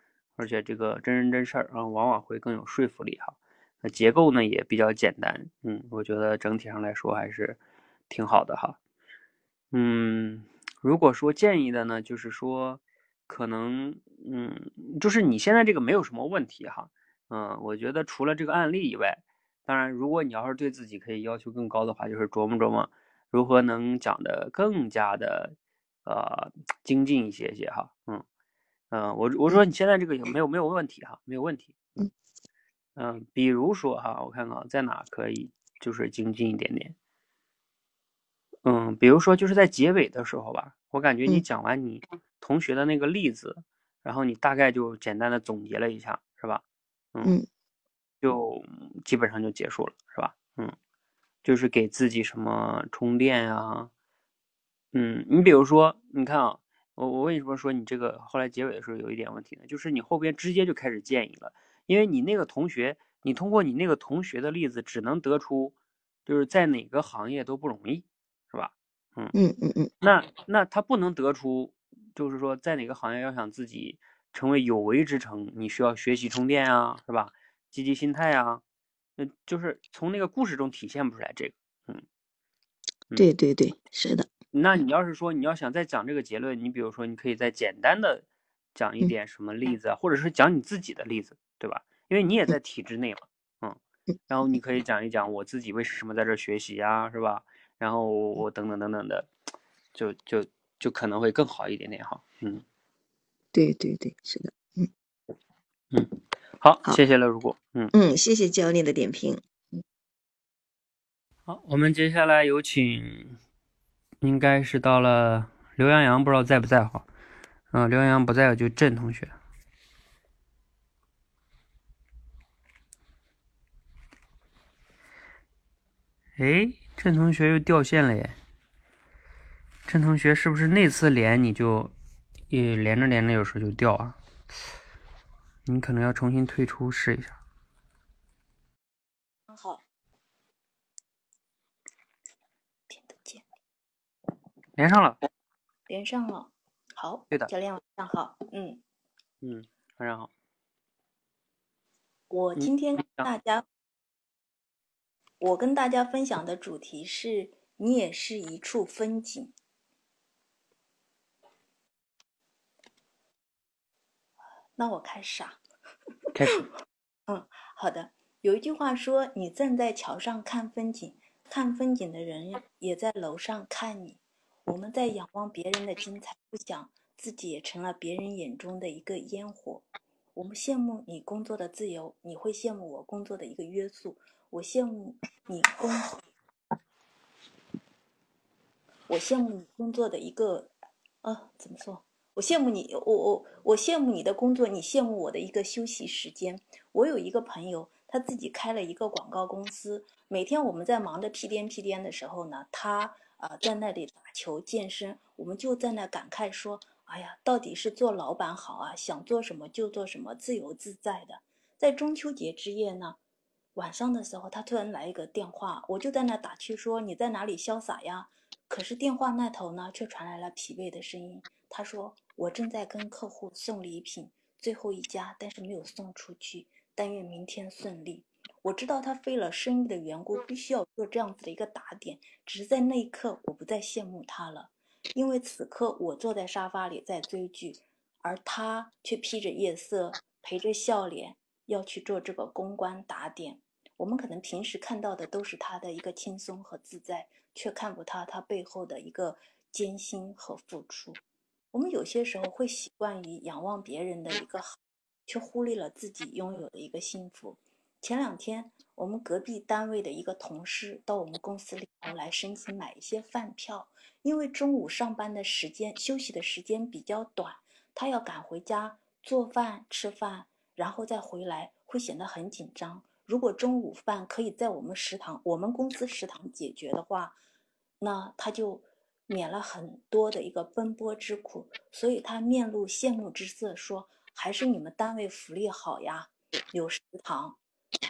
而且这个真人真事儿啊，往往会更有说服力哈。那结构呢也比较简单，嗯，我觉得整体上来说还是挺好的哈。嗯，如果说建议的呢，就是说可能，嗯，就是你现在这个没有什么问题哈，嗯，我觉得除了这个案例以外。当然，如果你要是对自己可以要求更高的话，就是琢磨琢磨如何能讲的更加的呃精进一些些哈。嗯嗯，我我说你现在这个有没有没有问题哈？没有问题。嗯嗯，比如说哈，我看看在哪可以就是精进一点点。嗯，比如说就是在结尾的时候吧，我感觉你讲完你同学的那个例子，然后你大概就简单的总结了一下，是吧？嗯。就基本上就结束了，是吧？嗯，就是给自己什么充电呀？嗯，你比如说，你看啊，我我为什么说你这个后来结尾的时候有一点问题呢？就是你后边直接就开始建议了，因为你那个同学，你通过你那个同学的例子，只能得出就是在哪个行业都不容易，是吧？嗯嗯嗯嗯，那那他不能得出，就是说在哪个行业要想自己成为有为之成，你需要学习充电啊，是吧？积极心态啊，嗯，就是从那个故事中体现不出来这个，嗯，对对对，是的。那你要是说你要想再讲这个结论，你比如说你可以再简单的讲一点什么例子，或者是讲你自己的例子，对吧？因为你也在体制内嘛，嗯，然后你可以讲一讲我自己为什么在这学习啊，是吧？然后我等等等等的，就就就可能会更好一点点哈，嗯，对对对，是的，嗯嗯。好，谢谢了。如果，嗯嗯，谢谢教练的点评。好，我们接下来有请，应该是到了刘洋洋，不知道在不在哈？嗯，刘洋洋不在，就郑同学。哎，郑同学又掉线了耶！郑同学是不是那次连你就也连着连着有时候就掉啊？你可能要重新退出试一下。好，听得见，连上了。连上了。好，对的教练晚上好。嗯，嗯，晚上好。嗯我今天跟啊大家，我跟大家分享的主题是你也是一处风景。那我开始啊。开始。好的，有一句话说：“你站在桥上看风景，看风景的人也在楼上看你。”我们在仰望别人的精彩，不想自己也成了别人眼中的一个烟火。我们羡慕你工作的自由，你会羡慕我工作的一个约束。我羡慕你工，我羡慕你工作的一个，呃，怎么说？我羡慕你，我我我羡慕你的工作，你羡慕我的一个休息时间。我有一个朋友，他自己开了一个广告公司，每天我们在忙着屁颠屁颠的时候呢，他啊、在那里打球健身，我们就在那感慨说：“哎呀，到底是做老板好啊，想做什么就做什么，自由自在的。”在中秋节之夜呢，晚上的时候，他突然来一个电话，我就在那打趣说：“你在哪里潇洒呀？”可是电话那头呢，却传来了疲惫的声音。他说：“我正在跟客户送礼品，最后一家，但是没有送出去。但愿明天顺利。”我知道他费了生意的缘故，必须要做这样子的一个打点。只是在那一刻，我不再羡慕他了，因为此刻我坐在沙发里在追剧，而他却披着夜色，陪着笑脸要去做这个公关打点。我们可能平时看到的都是他的一个轻松和自在，却看不到他背后的一个艰辛和付出。我们有些时候会习惯于仰望别人的一个好，却忽略了自己拥有的一个幸福。前两天，我们隔壁单位的一个同事到我们公司里头来申请买一些饭票，因为中午上班的时间、休息的时间比较短，他要赶回家做饭、吃饭，然后再回来，会显得很紧张。如果中午饭可以在我们食堂、我们公司食堂解决的话，那他就免了很多的一个奔波之苦，所以他面露羡慕之色，说：“还是你们单位福利好呀，有食堂。”